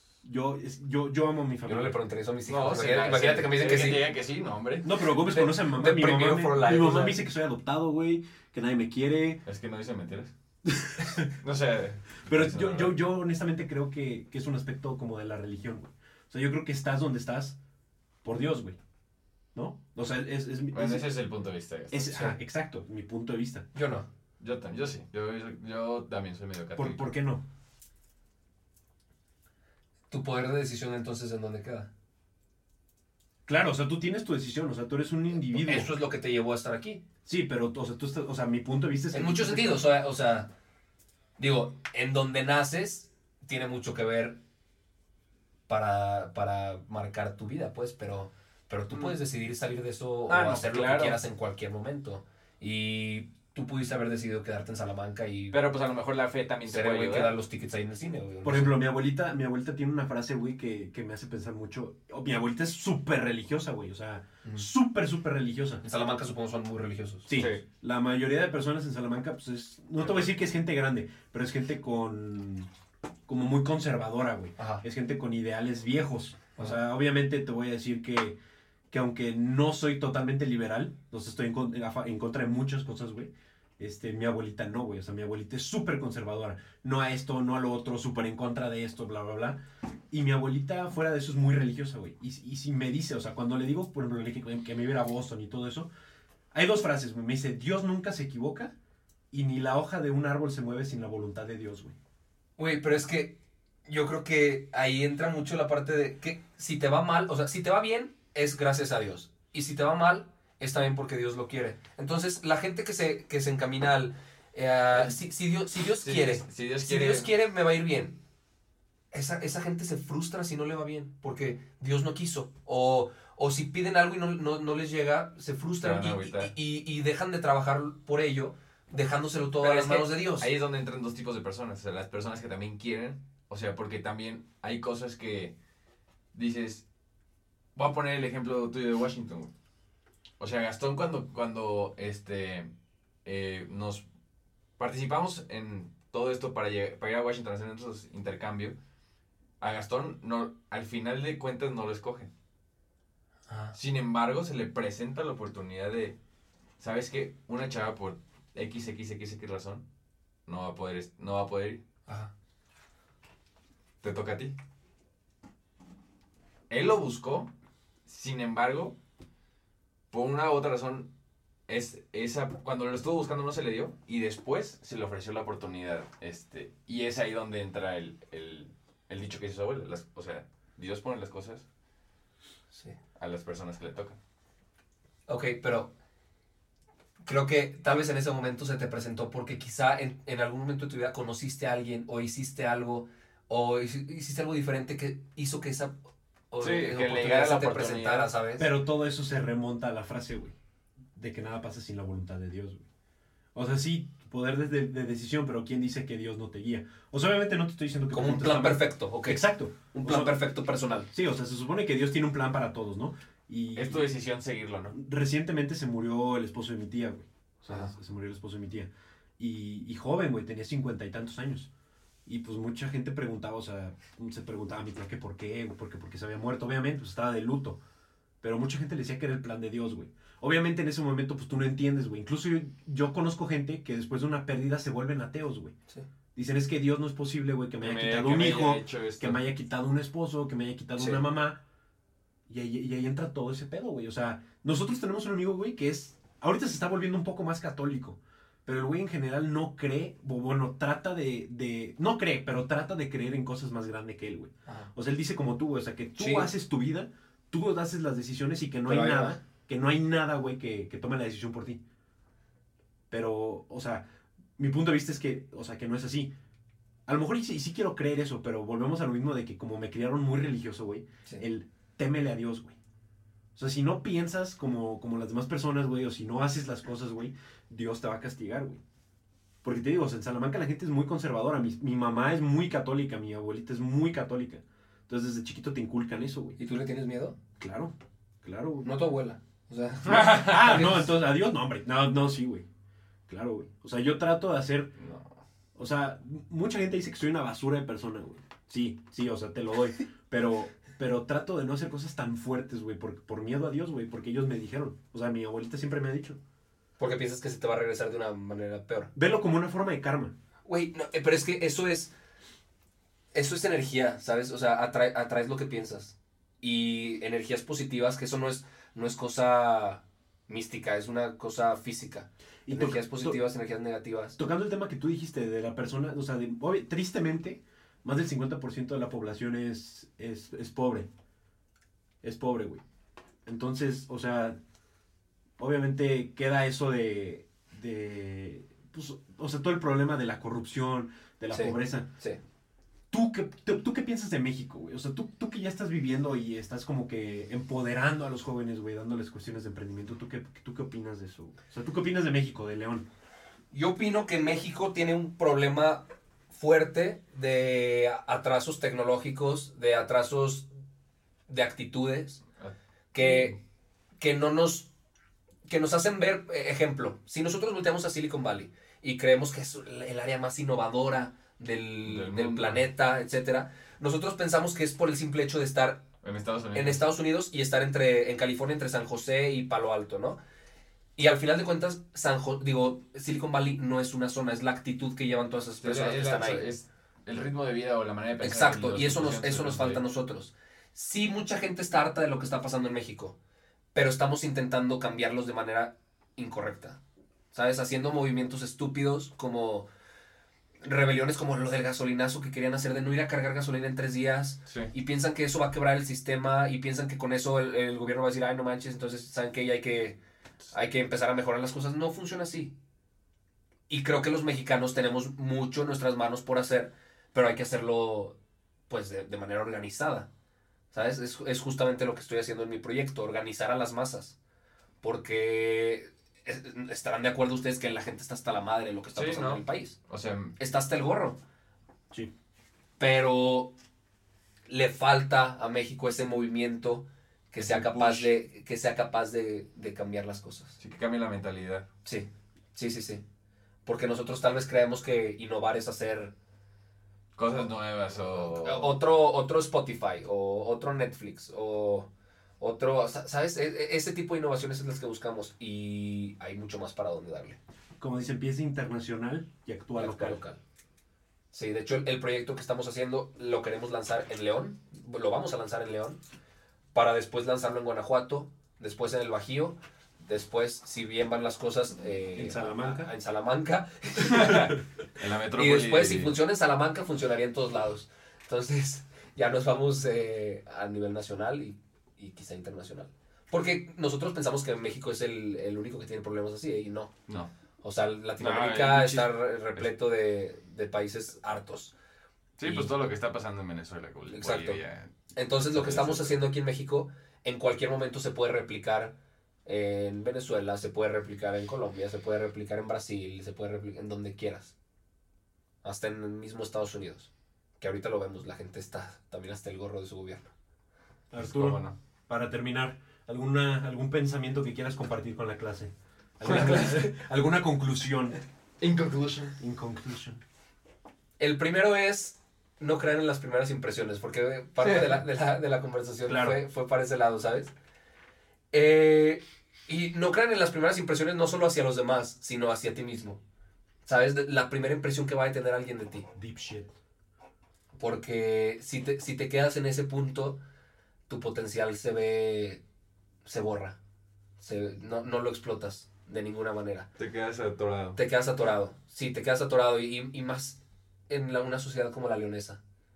Yo, es- yo, yo amo a mi Yo familia. no le pregunté eso a mis hijos. No, imagínate sí, imagínate sí. que me dicen Sí, que sí. digan que sí, no, hombre. No, pero Gómez De- conoce a mi mamá. de Mi mamá, primero me, for life, mi o mamá sea. me dice que soy adoptado, güey, que nadie me quiere. Es que no dicen mentiras. No sé. Pero Eso yo, no, yo, no. yo honestamente creo que, que es un aspecto como de la religión, güey. O sea, yo creo que estás donde estás por Dios, güey. ¿No? O sea, es... es, mi- Bueno, es- ese es el punto de vista. Gastón. es- ajá, exacto, mi punto de vista. Yo no. Yo también, yo sí. Yo, yo también soy medio ¿Por, católico. ¿Por qué no? ¿Tu poder de decisión entonces en dónde queda? Claro, o sea, tú tienes tu decisión, o sea, tú eres un individuo. Eso es lo que te llevó a estar aquí. Sí, pero, o sea, tú estás, o sea, mi punto de vista es que En tú muchos estás- sentidos, o sea, o sea, digo, en donde naces tiene mucho que ver para, para marcar tu vida, pues, pero, pero tú puedes decidir salir de eso Mm. Ah, o no, hacer lo claro. que quieras en cualquier momento. Y tú pudiste haber decidido quedarte en Salamanca y Pero pues a lo mejor la fe también te ser el puede güey que ayudar. da los tickets ahí en el cine, güey. Por ejemplo, mi abuelita, mi abuelita tiene una frase, güey, que, que me hace pensar mucho. O, Mi abuelita es súper religiosa, güey, o sea, Ujú. súper, súper religiosa. en Salamanca supongo son muy religiosos. Sí, Sí. la mayoría de personas en Salamanca, pues es, no te voy a decir que es gente grande, pero es gente con, como muy conservadora, güey. Ajá. es gente con ideales viejos. O sea, obviamente te voy a decir que, que aunque no soy totalmente liberal, entonces estoy en, con- a fa- en contra de muchas cosas, güey, Este, mi abuelita no, güey. O sea, mi abuelita es súper conservadora. No a esto, no a lo otro, súper en contra de esto, bla, bla, bla. Y mi abuelita, fuera de eso, es muy religiosa, güey. Y, si- y si me dice, o sea, cuando le digo, por ejemplo, le dije que me iba a ir a Boston y todo eso, hay dos frases, güey. Me dice, Dios nunca se equivoca y ni la hoja de un árbol se mueve sin la voluntad de Dios, güey. Güey, pero es que yo creo que ahí entra mucho la parte de que si te va mal, o sea, si te va bien, es gracias a Dios. Y si te va mal, es también porque Dios lo quiere. Entonces, la gente que se, que se encamina al... eh, si, si Dios, si Dios Si- quiere, Si Dios si quiere. Dios quiere, me va a ir bien. Esa, esa gente se frustra si no le va bien, porque Dios no quiso. O, o si piden algo y no, no- no les llega, se frustran Se van a y- agüitar. y, y- y dejan de trabajar por ello, dejándoselo todo Pero a las es que manos de Dios. Ahí es donde entran dos tipos de personas. O sea, las personas que también quieren. O sea, porque también hay cosas que dices. Voy a poner el ejemplo tuyo de Washington. güey. O sea, Gastón, cuando, cuando este, eh, nos participamos en todo esto para, lleg- para ir a Washington a hacer nuestros intercambio, a Gastón no, al final de cuentas no lo escogen. Ah. Sin embargo, se le presenta la oportunidad de, ¿sabes qué? Una chava por XXX razón no va a poder, est- no va a poder ir. Ajá. Te toca a ti. Él lo buscó, sin embargo, por una u otra razón, es, esa, cuando lo estuvo buscando no se le dio y después se le ofreció la oportunidad. Este, y es ahí donde entra el, el- el dicho que dice su abuela. las- o sea, Dios pone las cosas Sí. a las personas que le tocan. Ok, pero creo que tal vez en ese momento se te presentó porque quizá en, en algún momento de tu vida conociste a alguien o hiciste algo o hici- hiciste algo diferente que hizo que esa o- Sí, que le oportunidad llegara se la te oportunidad. presentara, ¿sabes? Pero todo eso se remonta a la frase, güey, de que nada pasa sin la voluntad de Dios, güey. O sea, sí, poder de, de- de decisión, pero ¿quién dice que Dios no te guía? O sea, obviamente no te estoy diciendo que... Como un tú plan estás- perfecto, ok. pues, Exacto. Un O plan sea, perfecto personal. Sí, o sea, se supone que Dios tiene un plan para todos, ¿no? Y Es tu decisión seguirlo, ¿no? recientemente se murió el esposo de mi tía, güey. O sea, Ajá. se murió el esposo de mi tía. Y, y joven, güey, tenía cincuenta y tantos años. Y pues mucha gente preguntaba, o sea, se preguntaba a mi tía que por qué, güey, porque, porque se había muerto. Obviamente, pues estaba de luto. Pero mucha gente le decía que era el plan de Dios, güey. Obviamente en ese momento, pues tú no entiendes, güey. Incluso yo, yo conozco gente que después de una pérdida se vuelven ateos, güey. Sí. Dicen, es que Dios no es posible, güey, que me haya Que me- quitado que un me hijo, haya hecho esto. que me haya quitado un esposo, que me haya quitado Sí. una mamá. Y ahí, y ahí entra todo ese pedo, güey. O sea, nosotros tenemos un amigo, güey, que es. Ahorita se está volviendo un poco más católico. Pero el güey en general no cree, o bueno, trata de, de. No cree, pero trata de creer en cosas más grandes que él, güey. Ajá. O sea, él dice como tú, güey. O sea, que tú Sí. haces tu vida, tú haces las decisiones y que no Pero hay ahí va. nada, que no hay nada, güey, que, que tome la decisión por ti. Pero, o sea, mi punto de vista es que, o sea, que no es así. A lo mejor y sí, y sí quiero creer eso, pero volvemos a lo mismo de que como me criaron muy religioso, güey, Sí. el témele a Dios, güey. O sea, si no piensas como, como las demás personas, güey, o si no haces las cosas, güey, Dios te va a castigar, güey. Porque te digo, o sea, en Salamanca la gente es muy conservadora. Mi, mi mamá es muy católica, mi abuelita es muy católica. Entonces desde chiquito te inculcan eso, güey. ¿Y tú le tienes miedo? Claro, claro, güey. No a tu abuela. O sea, ah, no, entonces, adiós, no, hombre. No, no, sí, güey. Claro, güey. O sea, yo trato de hacer No. o sea, m- mucha gente dice que soy una basura de persona, güey. Sí, sí, o sea, te lo doy. Pero, pero trato de no hacer cosas tan fuertes, güey, por, por miedo a Dios, güey, porque ellos me dijeron. O sea, mi abuelita siempre me ha dicho. porque piensas que se te va a regresar de una manera peor. Velo como una forma de karma. Güey, no, eh, pero es que eso es. Eso es energía, ¿sabes? O sea, atrae- atraes lo que piensas. Y energías positivas, que eso no es, no es cosa mística, es una cosa física. Y to- energías to- positivas, energías negativas. tocando el tema que tú dijiste de la persona, o sea, de- obvi- tristemente, más del 50% de la población es, es, es pobre. Es pobre, güey. Entonces, o sea, obviamente queda eso de, de pues, o sea, todo el problema de la corrupción, de la Sí. pobreza. Sí. ¿Tú qué, tú, tú qué piensas de México, güey? O sea, tú, tú que ya estás viviendo y estás como que empoderando a los jóvenes, güey, dándoles cuestiones de emprendimiento, ¿tú qué, tú qué opinas de eso? güey? O sea, ¿tú qué opinas de México, de León? Yo opino que México tiene un problema fuerte de atrasos tecnológicos, de atrasos de actitudes, que, que no nos que nos hacen ver, eh, ejemplo, si nosotros volteamos a Silicon Valley y creemos que es el el área más innovadora del, Del del mundo. planeta, etcétera, nosotros pensamos que es por el simple hecho de estar En Estados Unidos. en Estados Unidos y estar entre en California entre San José y Palo Alto, ¿no? Y al final de cuentas, San Jo- digo, Silicon Valley no es una zona, es la actitud que llevan todas esas personas que es, están la- ahí. es el ritmo de vida o la manera de pensar. Exacto, los y eso nos, conceptos eso de nos los falta a nosotros. Sí, mucha gente está harta de lo que está pasando en México, pero estamos intentando cambiarlos de manera incorrecta. ¿Sabes? Haciendo movimientos estúpidos como rebeliones como lo del gasolinazo que querían hacer de no ir a cargar gasolina en tres días Sí. y piensan que eso va a quebrar el sistema y piensan que con eso el, el gobierno va a decir, ay, no manches, entonces saben que hay que, hay que empezar a mejorar las cosas. No funciona así. Y creo que los mexicanos tenemos mucho en nuestras manos por hacer, pero hay que hacerlo pues de, de manera organizada. ¿Sabes? Es, es justamente lo que estoy haciendo en mi proyecto, organizar a las masas. Porque es- estarán de acuerdo ustedes que la gente está hasta la madre de lo que está Sí, pasando ¿no? en el país. O sea, Está hasta el gorro. Sí. Pero le falta a México ese movimiento que sea capaz de que sea capaz de, de cambiar las cosas. sí que cambia la mentalidad. Sí, sí, sí, sí. Porque nosotros tal vez creemos que innovar es hacer Cosas nuevas o... otro, otro Spotify o otro Netflix o otro, sa- ¿sabes? E- e- Ese tipo de innovaciones es las que buscamos y hay mucho más para dónde darle. Como dice, empieza internacional y actúa Actúa local. local. Sí, de hecho el, el proyecto que estamos haciendo lo queremos lanzar en León, lo vamos a lanzar en León, para después lanzarlo en Guanajuato, después en el Bajío, después, si bien van las cosas, eh, En Salamanca. a- en Salamanca, En la y metrópoli. después si funciona en Salamanca, funcionaría en todos lados. Entonces, ya nos vamos eh, a nivel nacional y, y quizá internacional. Porque nosotros pensamos que México es el, el único que tiene problemas así, ¿eh? y no. No. O sea, Latinoamérica No, hay está re- repleto de, de países hartos. Sí, pues todo lo que está pasando en Venezuela, Col- Exacto. Bolivia. Entonces, lo que estamos Exacto. haciendo aquí en México, en cualquier momento se puede replicar en Venezuela, se puede replicar en Colombia, se puede replicar en Brasil, se puede replicar en donde quieras. Hasta en el mismo Estados Unidos. Que ahorita lo vemos, la gente está también hasta el gorro de su gobierno. pues, Arturo, cómo no. para terminar, ¿alguna, ¿algún pensamiento que quieras compartir con la clase? ¿Alguna, clase? ¿alguna conclusión? In conclusion. In conclusion. El primero es no crean en las primeras impresiones, porque parte de, la, de la- de la conversación Claro. fue, fue para ese lado, ¿sabes? Eh, y no crean en las primeras impresiones no solo hacia los demás, sino hacia ti mismo. ¿Sabes? De- La primera impresión que va a tener alguien de ti. Deep shit. Porque si te, si te quedas en ese punto, tu potencial se ve, se borra. Se- no, no lo explotas de ninguna manera. Te quedas atorado. Te quedas atorado. Sí, te quedas atorado. Y, y más en la- una sociedad como la leonesa,